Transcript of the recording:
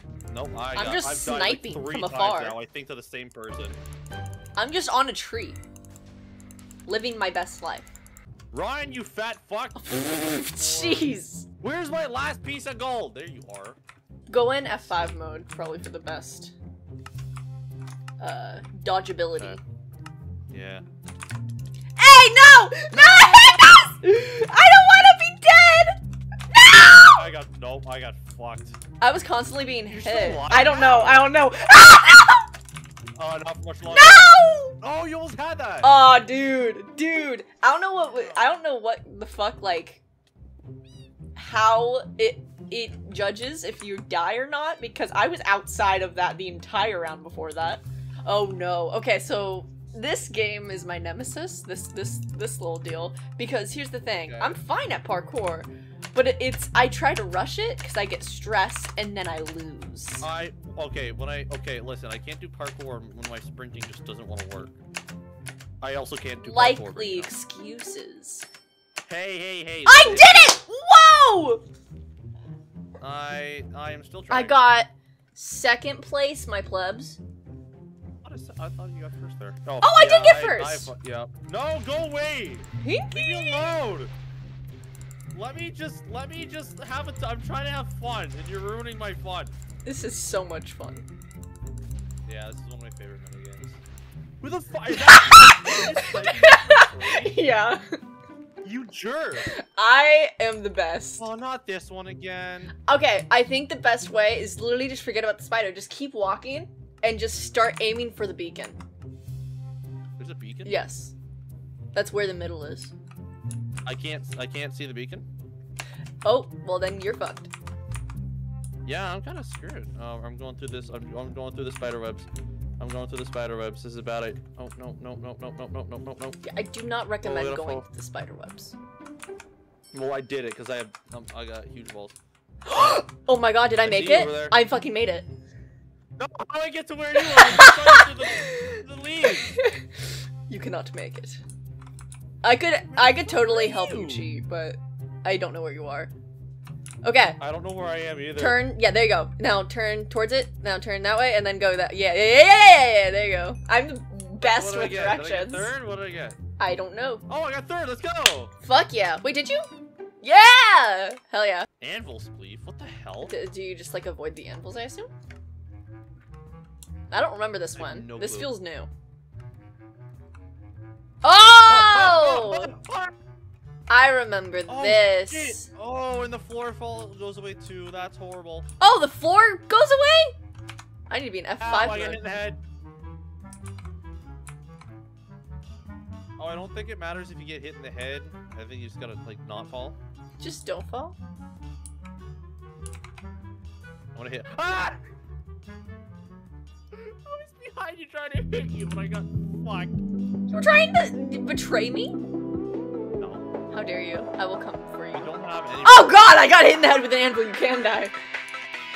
Nope, I I'm got, just I've like, sniping three from afar. Now. I think to the same person. I'm just on a tree. Living my best life. Ryan, you fat fuck. Jeez. Where's my last piece of gold? There you are. Go in F5 mode, probably for the best. Uh, dodgeability. Okay. Yeah. Hey, no! No! I got nope. I got fucked. I was constantly being You're hit. I don't know. I don't know. Ah, Oh, not for much longer. no! Oh, you almost had that. Oh, dude, dude. I don't know what. I don't know what the fuck like. How it it judges if you die or not because I was outside of that the entire round before that. Oh no. Okay, so this game is my nemesis. This this this little deal because here's the thing. Okay. I'm fine at parkour, but it, it's I try to rush it because I get stressed and then I lose. I okay when I okay listen I can't do parkour when my sprinting just doesn't want to work. I also can't do right Likely excuses. Hey hey hey. I did it! Whoa! I I am still trying. I got second place, my plebs. I thought, I I you got first there. Oh, Oh, I did get first. I fu- yeah. No, go away. Leave me alone. Let me just let me just have a. T- I'm trying to have fun, and you're ruining my fun. This is so much fun. Yeah, this is one of my favorite mini games. Who the fuck? That you? yeah. you jerk! I am the best. Oh, not this one again. Okay, I think the best way is literally just forget about the spider. Just keep walking and just start aiming for the beacon. There's a beacon. Yes. That's where the middle is. I can't. I can't see the beacon. Oh, well then you're fucked. Yeah, I'm kind of screwed. Uh, I'm going through this. I'm, I'm going through the spider webs. I'm going through the spider webs. This is about it. Oh no no no no no no no no no. Yeah, I do not recommend Oh, going fall. to the spider webs. Well, I did it because I have. Um, I got huge balls. oh my god, did I I make it? I fucking made it. No, how do I get to where you are? I'm just going through the, the leaves. you cannot make it. I could I could totally help you, you? Chi, but I don't know where you are. Okay. I don't know where I am either. Turn yeah, there you go. Now turn towards it. Now turn that way and then go that yeah, yeah, yeah, yeah, yeah, yeah, there you go. I'm the best What did I with get? Did I get directions. third? What did I get? I don't know. Oh, I got third. Let's go. Fuck yeah. Wait, did you? Yeah! Hell yeah. Anvil spleef. What the hell? D- do you just like avoid the anvils, I assume? I don't remember this I one. no this clue. feels new. Oh! I remember Oh, this. shit. Oh, and the floor fall goes away too. That's horrible. Oh, the floor goes away? I need to be an Ow, F5 I got mode. hit in the head. Oh, I don't think it matters if you get hit in the head. I think you just gotta like not fall. Just don't fall. I wanna hit. Ah! I was behind you trying to hit you, but I got fucked. You're trying to betray me? How dare you? I will come for you. don't have any. Oh god, I got hit in the head with an anvil. You can die.